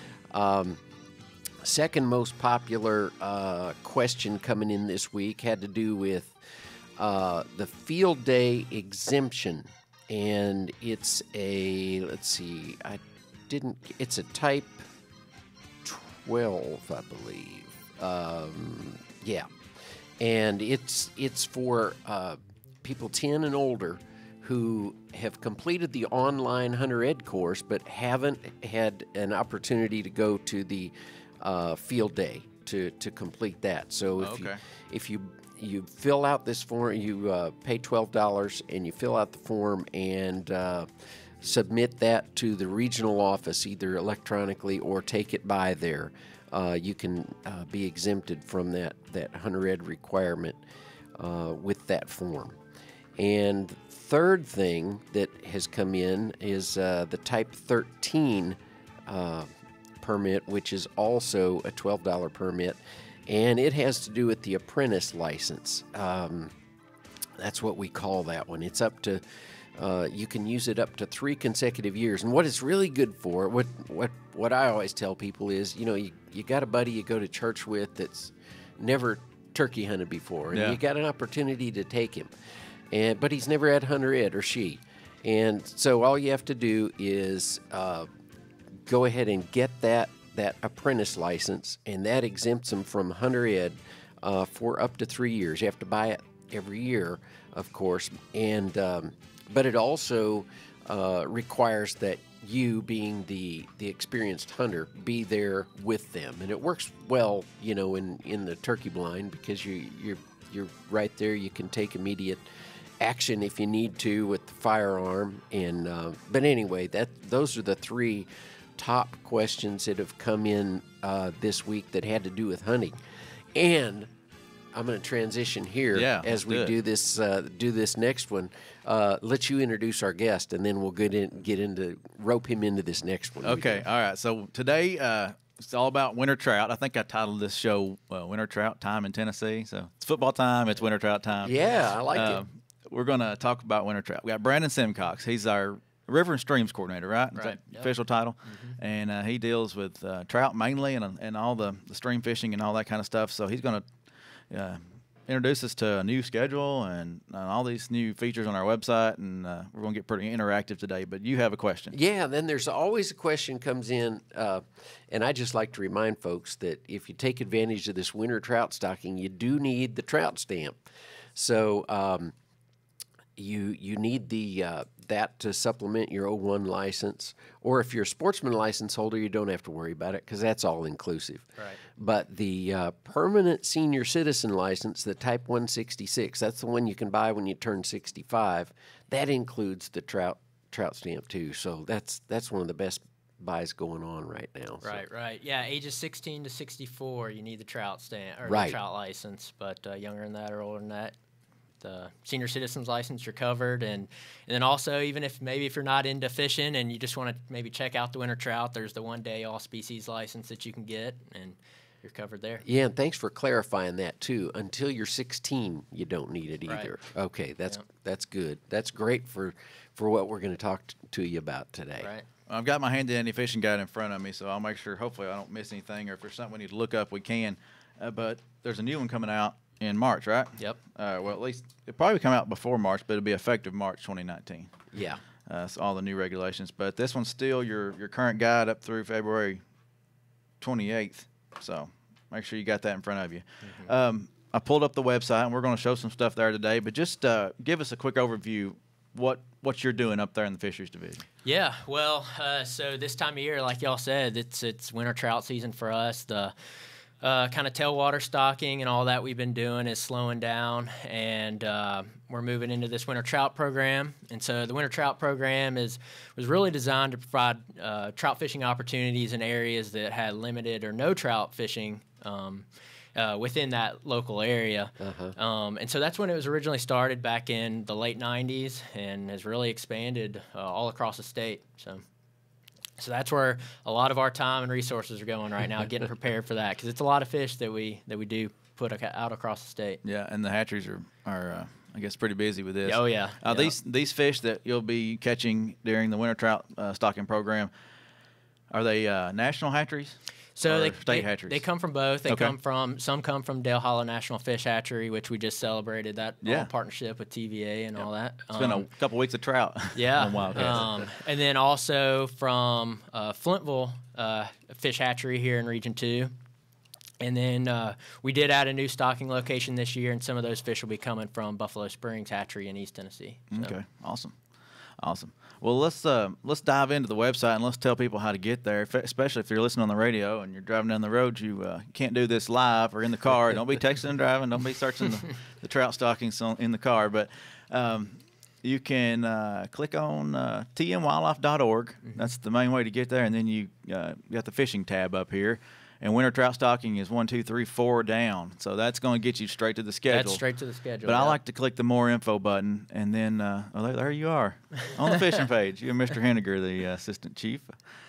Um, second most popular uh, question coming in this week had to do with uh, the field day exemption. And it's a, let's see, I didn't, it's a type 12, I believe. Um, yeah, and it's it's for uh, people 10 and older who have completed the online hunter ed course but haven't had an opportunity to go to the uh, field day to, to complete that. So if you if you you fill out this form, you uh, pay twelve dollars, and you fill out the form and uh, submit that to the regional office, either electronically or take it by there. Uh, you can uh, be exempted from that that hunter ed requirement uh, with that form. And third thing that has come in is uh, the Type 13 uh, permit, which is also a $12 permit, and it has to do with the apprentice license. Um, that's what we call that one. It's up to uh, you can use it up to three consecutive years. And what it's really good for, what what what I always tell people is, you know, you, you got a buddy you go to church with that's never turkey hunted before, and Yeah. you got an opportunity to take him, and but he's never had hunter ed or she. And so all you have to do is uh, go ahead and get that that apprentice license, and that exempts them from hunter ed uh, for up to three years. You have to buy it every year, of course, and um, but it also uh, requires that you, being the the experienced hunter, be there with them, and it works well, you know, in in the turkey blind because you you're you're right there. You can take immediate action if you need to with the firearm. And uh, but anyway, that those are the three top questions that have come in uh, this week that had to do with hunting. And I'm going to transition here Yeah, as we do do this uh, do this next one. Uh, let you introduce our guest, and then we'll get in get into rope him into this next one. Okay, all right. So today uh, it's all about winter trout. I think I titled this show uh, "Winter Trout Time in Tennessee." So it's football time. It's winter trout time. Yeah, I like it. Um, We're going to talk about winter trout. We got Brandon Simcox. He's our river and streams coordinator, right? Right, yep. official title. Mm-hmm. And uh, he deals with uh, trout mainly and and all the, the stream fishing and all that kind of stuff. So he's going to uh, introduce us to a new schedule and uh, all these new features on our website. And uh, we're going to get pretty interactive today. But you have a question. Yeah, then there's always a question comes in, uh, and I just like to remind folks that if you take advantage of this winter trout stocking, you do need the trout stamp. So um, you you need the uh, that to supplement your O1 license, or if you're a sportsman license holder, you don't have to worry about it because that's all inclusive. Right. But the uh, permanent senior citizen license, the Type 166, that's the one you can buy when you turn 65. That includes the trout trout stamp too. So that's that's one of the best buys going on right now. So- Right, right. Yeah, ages 16 to 64, you need the trout stamp or Right. the trout license. But uh, younger than that or older than that, the senior citizens license, you're covered. And and then also, even if maybe if you're not into fishing and you just want to maybe check out the winter trout, there's the one day all species license that you can get, and you're covered there. Yeah, and thanks for clarifying that too. Until you're 16, you don't need it Right. either. Okay, that's Yep. that's good. That's great for for what we're going to talk t- to you about today. Right. I've got my handy dandy fishing guide in front of me, so I'll make sure. Hopefully, I don't miss anything, or if there's something we need to look up, we can. Uh, but there's a new one coming out in March, right? Yep. Uh, well, at least it probably come out before March, but it'll be effective March 2019. Yeah. Uh, so all the new regulations, but this one's still your your current guide up through February 28th. So make sure you got that in front of you. Um, I pulled up the website, and we're going to show some stuff there today. But just uh, give us a quick overview what what you're doing up there in the fisheries division. Yeah, well, uh, so this time of year, like y'all said, it's it's winter trout season for us. The uh, kind of tailwater stocking and all that we've been doing is slowing down, and uh, we're moving into this winter trout program. And so the winter trout program is was really designed to provide uh, trout fishing opportunities in areas that had limited or no trout fishing. Um, uh, within that local area. Um, and so that's when it was originally started back in the late 90s and has really expanded uh, all across the state. So. So that's where a lot of our time and resources are going right now, getting prepared for that, because it's a lot of fish that we that we do put out across the state. Yeah, and the hatcheries are are uh, I guess pretty busy with this. Oh, yeah. Uh, Yeah. These these fish that you'll be catching during the winter trout uh, stocking program, are they uh, national hatcheries? So they, state they, hatcheries. they come from both. They Okay. come from some come from Dale Hollow National Fish Hatchery, which we just celebrated that Yeah. partnership with TVA and all that. It's been a Um, couple weeks of trout. Yeah. Um, and then also from uh, Flintville uh, Fish Hatchery here in Region 2. And then uh, we did add a new stocking location this year, and some of those fish will be coming from Buffalo Springs Hatchery in East Tennessee. So- Okay, awesome, awesome. Well, let's uh, let's dive into the website and let's tell people how to get there. If- Especially if you're listening on the radio and you're driving down the road, you uh, can't do this live or in the car. Don't be texting and driving. Don't be searching the, the trout stockings on, in the car. But um, you can uh, click on uh, tnwildlife.org. That's the main way to get there, and then you uh, got the fishing tab up here. And winter trout stocking is one, two, three, four down. So that's going to get you straight to the schedule. That's straight to the schedule. But I like to click the more info button, and then uh, oh, there, there you are on the fishing page. You and Mr. Henegar, the uh, assistant chief,